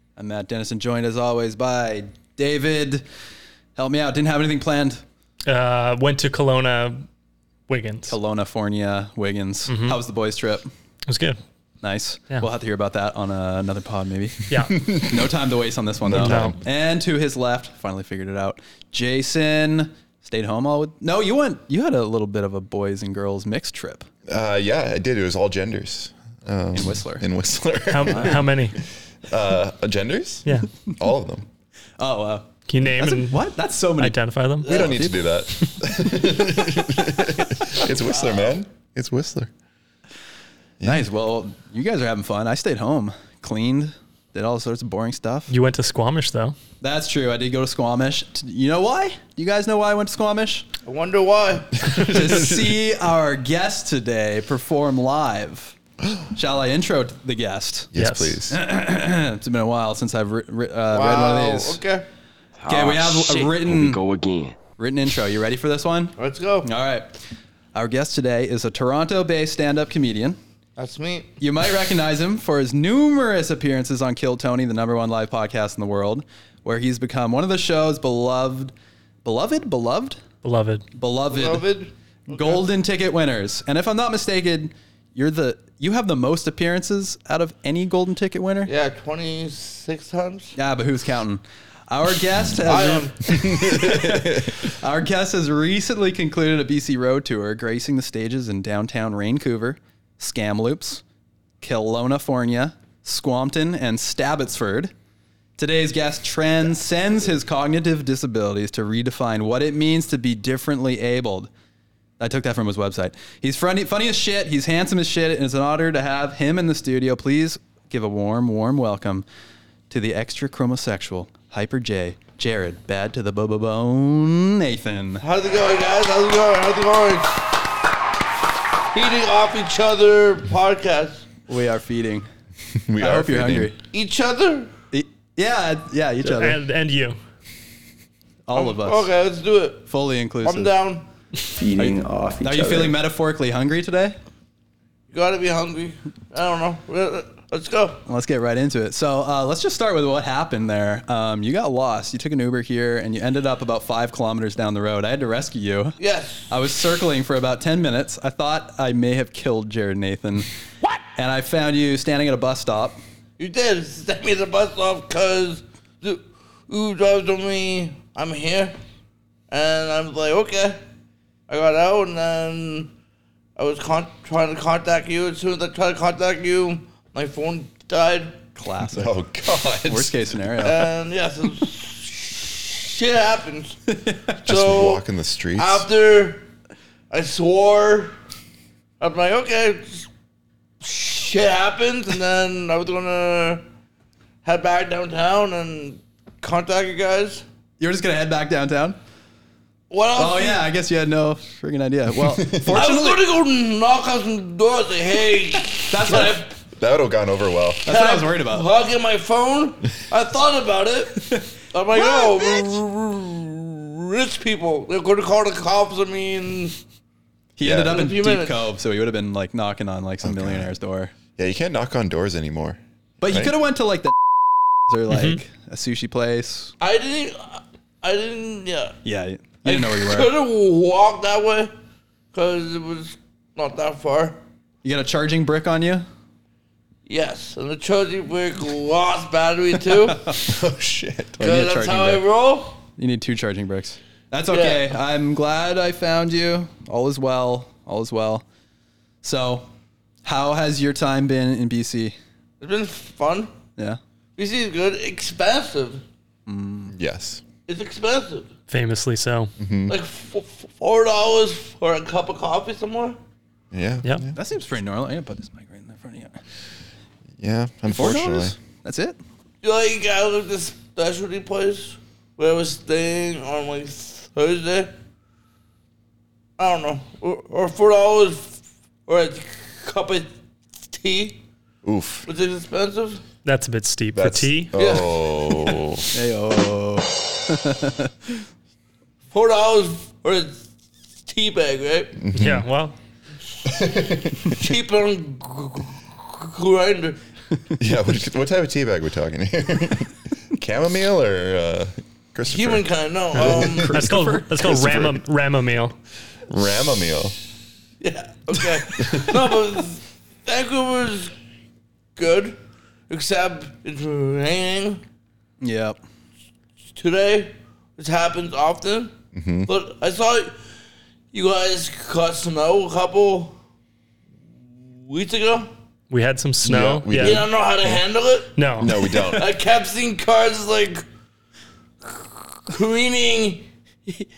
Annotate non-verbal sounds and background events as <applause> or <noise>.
I'm Matt Dennison, joined as always by David. Help me out. Didn't have anything planned. Uh, went to Kelowna, Wiggins. Kelowna, Fornia, Wiggins. How was the boys' trip? It was <laughs> good. Nice. Mm-hmm. Yeah. We'll have to hear about that on uh, another pod, maybe. Yeah. <laughs> no time to waste on this one, though. time. And to his left, finally figured it out. Jason stayed home all. With, no, you went. You had a little bit of a boys and girls mixed trip. Uh, yeah, I did. It was all genders. Um, in Whistler. In Whistler. how, how many? <laughs> uh, genders? Yeah. All of them. Oh, wow. Can you name That's a- and what? That's so many. identify them? We don't need to do <laughs> that. it's Whistler, man. It's Whistler. Nice. Well, you guys are having fun. I stayed home, cleaned, did all sorts of boring stuff. You went to Squamish though. That's true. I did go to Squamish. T- You know why? Do you guys know why I went to Squamish? I wonder why. <laughs> to see our guest today perform <gasps> live. Shall I intro t- the guest? Yes, <laughs> Yes. please. It's been a while since I've ri- ri- uh, read one of Wow, these. Okay. Okay, we Ah, have a shit. written- Here we go again. Written intro. You ready for this one? All Let's go. right. Our guest today is a Toronto based stand up comedian. That's me. You might recognize him for his numerous appearances on Kill Tony, the number one live podcast in the world, where he's become one of the show's beloved, beloved, beloved, Beloved. beloved, COVID. golden ticket winners. And if I'm not mistaken, you're the you have the most appearances out of any golden ticket winner. Yeah, 26 times. Yeah, but who's counting? Our guest I has am. our guest has recently concluded a BC road tour, gracing the stages in downtown Vancouver, Scamloops, Kelowna, Squampton, and Stabbitsford. Today's guest transcends his cognitive disabilities to redefine what it means to be differently abled. I took that from his website. He's funny, funny as shit. He's handsome as shit, and it's an honor to have him in the studio. Please give a warm, warm welcome to the extra chromosexual, Hyper J, Jared, bad to the boba bone, Nathan. How's it going, guys? How's it going? How's it going? Eating off each other podcast. We are feeding. We I are hope you're feeding. hungry. Each other? E- Yeah, yeah, each other, And and you. all of us, Okay, let's do it. fully inclusive. I'm down. Feeding off each Are you feeling metaphorically hungry today? You gotta be hungry. I don't know. We're- Let's go. Let's get right into it. So uh, let's just start with what happened there. Um, you got lost. You took an Uber here, and you ended up about five kilometers down the road. I had to rescue you. Yes. I was circling for about 10 minutes. I thought I may have killed Jared Nathan. What? And I found you standing at a bus stop. You did. Send me the bus off because the Uber driver told me I'm here. And I was like, okay. I got out and then I was con- trying to contact you. As soon as I tried to contact you, my phone died. Classic. Oh, God. Worst case scenario. And yes, <laughs> yeah, so shit happens. Just so walking the streets. after I swore, I'm like, okay, shit happens, and then I was gonna head back downtown and contact you guys. you were just going to head back downtown? What else? Oh, do you- yeah. I guess you had no freaking idea. Well, I was fortunately, gonna go knock on some doors and hey, <laughs> that's what, I, can that's that would have gone over well. what I was worried about. Hug in my phone. I thought about it. I'm like, oh, r- r- rich people. They're gonna call the cops. I mean, He Yeah. ended up In a in few Deep minutes. Cove, so he would have been like knocking on like some millionaire's door. Yeah, you can't knock on doors anymore. But you Right. could have went to like the <laughs> or like a sushi place. I didn't. I didn't. Yeah. Yeah. You didn't know where you <laughs> Could were. have walked that way because it was not that far. You got a charging brick on you? Yes, and the charging brick <laughs> lost battery too. 'cause Oh, shit. Or you need a that's charging how brick? I roll. You need two charging bricks. That's okay. I'm glad I found you. All is well. All is well. So, how has your time been in BC? It's been fun. Yeah. BC is good. Expensive. Yes. It's expensive. Famously so. Mm-hmm. Mm. Like f- f- four dollars for a cup of coffee somewhere. Yeah. Yep. Yeah. That seems pretty normal. I put this mic right in the front of you. Yeah, unfortunately. That's it. You like I was at this specialty place where I was staying on like Thursday. I don't know, or, or four dollars for a cup of tea, Oof. which is expensive. That's a bit steep for That's- tea. Oh. Hey, oh. Four dollars for a tea <laughs> bag, right? Mm-hmm. yeah, well, Cheap on g- grinder. <laughs> Yeah, what, what type of tea bag we <laughs> talking here? Chamomile or uh, Christopher? Humankind, no. Um, that's called that's called Rama Ramamil. Ramomile. yeah, okay. No, but Vancouver's good, except it's raining Yep. today. This happens often. But I saw you guys caught snow a couple weeks ago. We had some snow. Yeah, we Yeah, You don't know how to handle it? no, No, we don't. I kept seeing cars like careening,